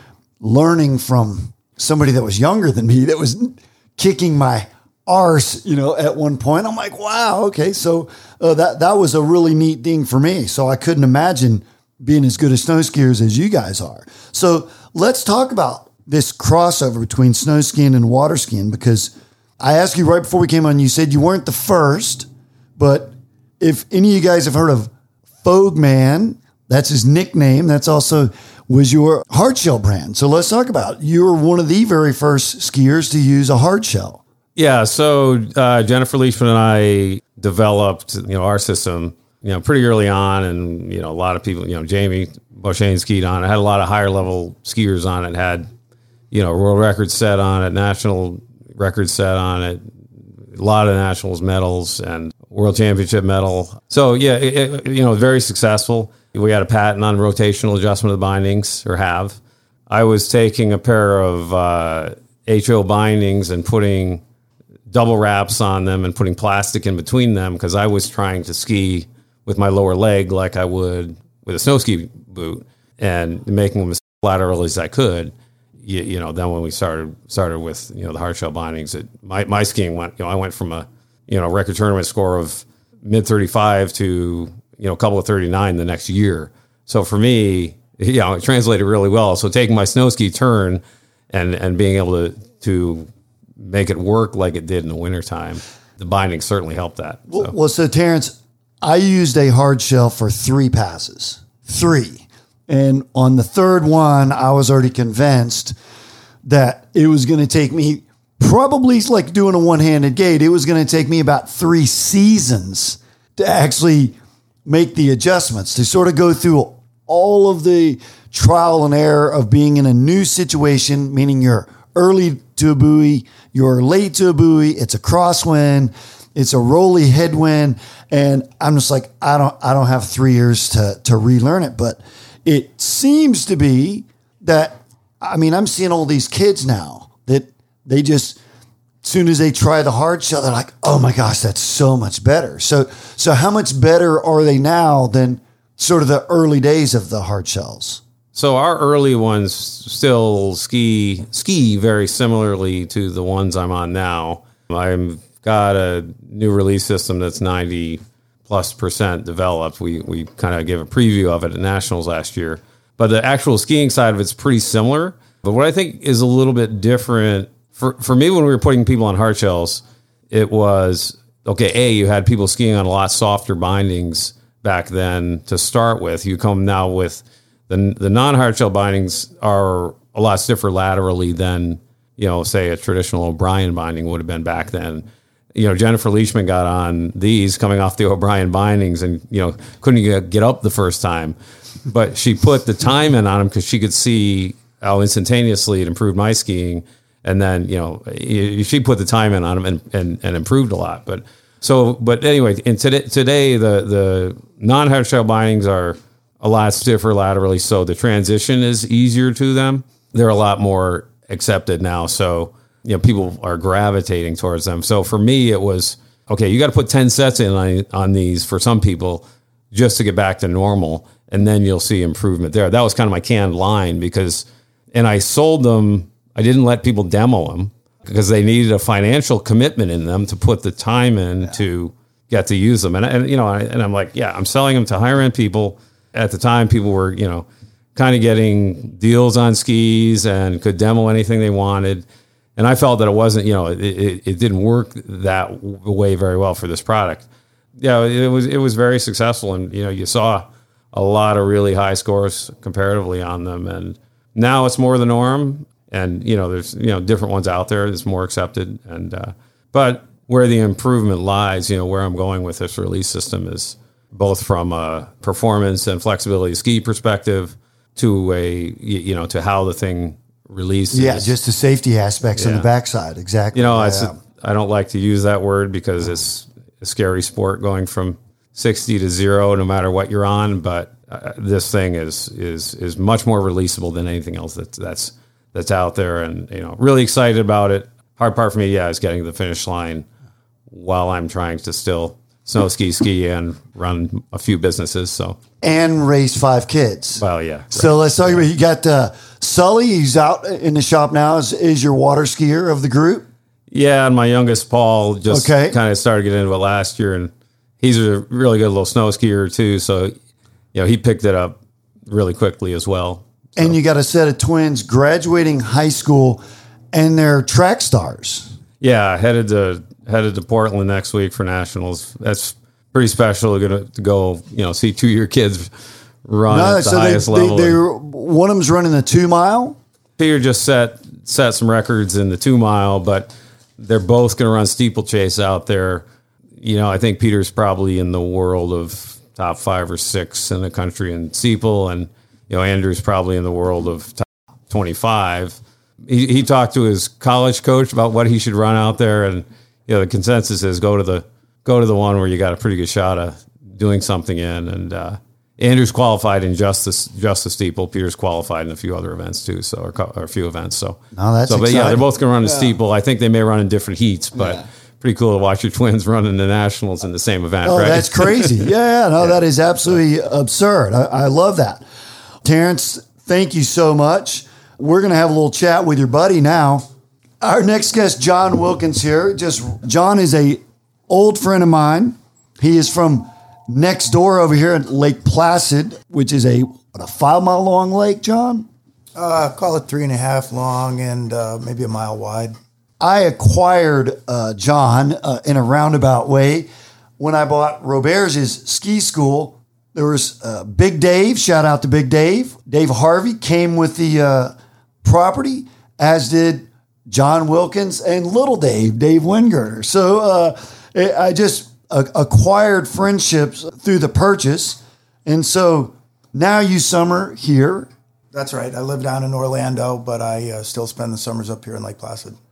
learning from somebody that was younger than me that was kicking my arse, you know, at one point. I'm like, wow, okay, so uh, that that was a really neat thing for me. So I couldn't imagine being as good as snow skiers as you guys are. So let's talk about this crossover between snow skiing and water skiing because I asked you right before we came on, you said you weren't the first, but if any of you guys have heard of Fogman, that's his nickname. That's also was your hardshell brand. So let's talk about it. you were one of the very first skiers to use a hardshell. Yeah. So uh, Jennifer Leachman and I developed you know our system you know pretty early on, and you know a lot of people you know Jamie Beauchesne skied on it. Had a lot of higher level skiers on it. Had you know world records set on it, national records set on it, a lot of nationals medals and world championship medal. So yeah, it, you know very successful. We had a patent on rotational adjustment of the bindings, or have. I was taking a pair of uh, HO bindings and putting double wraps on them and putting plastic in between them because I was trying to ski with my lower leg like I would with a snow ski boot and making them as lateral as I could. You, you, know, then when we started started with you know the hard shell bindings, it, my my skiing went. You know, I went from a you know record tournament score of mid thirty five to you know a couple of thirty nine the next year. So for me, you know, it translated really well. So taking my snow ski turn and and being able to to make it work like it did in the wintertime, the binding certainly helped that. So. Well, well, so Terrence, I used a hard shell for three passes, three. And on the third one, I was already convinced that it was going to take me probably like doing a one handed gate. It was going to take me about three seasons to actually make the adjustments, to sort of go through all of the trial and error of being in a new situation, meaning you're early to a buoy, you're late to a buoy, it's a crosswind, it's a roly headwind, and I'm just like, I don't, I don't have three years to to relearn it, but it seems to be that, I mean, I'm seeing all these kids now that they just, as soon as they try the hard shell, they're like, oh my gosh, that's so much better. So, so how much better are they now than sort of the early days of the hard shells? So our early ones still ski ski very similarly to the ones I'm on now. I've got a new release system that's 90 plus percent developed. We we kind of gave a preview of it at nationals last year. But the actual skiing side of it's pretty similar. But what I think is a little bit different for for me when we were putting people on hard shells, it was okay, A, you had people skiing on a lot softer bindings back then to start with. You come now with the the non hard shell bindings are a lot stiffer laterally than you know, say a traditional O'Brien binding would have been back then. You know, Jennifer Leachman got on these coming off the O'Brien bindings, and you know couldn't get, up the first time, but she put the time in on them because she could see how instantaneously it improved my skiing. And then you know she put the time in on them and, and, and improved a lot. But so, but anyway, in today, today the the non hard shell bindings are a lot stiffer laterally, so the transition is easier to them. They're a lot more accepted now, so you know people are gravitating towards them. So for me, it was okay. You got to put ten sets in on, on these for some people just to get back to normal, and then you'll see improvement there. That was kind of my canned line because, and I sold them. I didn't let people demo them because they needed a financial commitment in them to put the time in yeah. to get to use them. And, and you know, and I'm like, yeah, I'm selling them to higher end people at the time people were, you know, kind of getting deals on skis and could demo anything they wanted. And I felt that it wasn't, you know, it, it, it didn't work that way very well for this product. Yeah, it was it was very successful, and you know, you saw a lot of really high scores comparatively on them. And now it's more the norm, and you know, there's you know different ones out there that's more accepted. And uh, but where the improvement lies, you know, where I'm going with this release system is both from a performance and flexibility ski perspective to a you know to how the thing releases. Yeah, just the safety aspects yeah. on the backside. Exactly. You know, yeah. I don't like to use that word because it's a scary sport going from sixty to zero, no matter what you're on. But uh, this thing is is is much more releasable than anything else that's that's that's out there, and you know, really excited about it. Hard part for me, yeah, is getting to the finish line while I'm trying to still snow ski, ski, and run a few businesses. So and raise five kids. Well, yeah. Right. So let's talk about you got uh, Sully. He's out in the shop now. Is, is your water skier of the group? Yeah, and my youngest Paul just okay. kind of started getting into it last year, and he's a really good little snow skier too. So you know he picked it up really quickly as well. So. And you got a set of twins graduating high school, and they're track stars. Yeah, headed to headed to Portland next week for nationals. That's pretty special. Going to go, you know, see two year kids run no, at the so highest they, level. They, one of them's running the two mile. Peter just set set some records in the two mile, but they're both going to run steeplechase out there. You know, I think Peter's probably in the world of top five or six in the country in steeple, and you know, Andrew's probably in the world of top twenty five. He, he talked to his college coach about what he should run out there, and you know, the consensus is go to the go to the one where you got a pretty good shot of doing something in. And uh, Andrew's qualified in just the, just the steeple. Peter's qualified in a few other events too, so or, or a few events. So, Oh, that's so, but yeah, they're both going to run the steeple. I think they may run in different heats, but Yeah. pretty cool to watch your twins running the nationals in the same event. Oh, right? that's crazy. Yeah, yeah, no, that is absolutely absurd. I, I love that. Terrence, thank you so much. We're going to have a little chat with your buddy now. Our next guest, John Wilkins here. Just John is a old friend of mine. He is from next door over here at Lake Placid, which is a what, a five mile long lake, John. Uh, call it three and a half long and uh, maybe a mile wide. I acquired uh, John uh, in a roundabout way when I bought Roberts' ski school. There was uh, Big Dave, shout out to Big Dave. Dave Harvey came with the uh, property, as did John Wilkins and Little Dave, Dave Wingirter. So uh, I just acquired friendships through the purchase. And so now you summer here. That's right. I live down in Orlando, but I uh, still spend the summers up here in Lake Placid.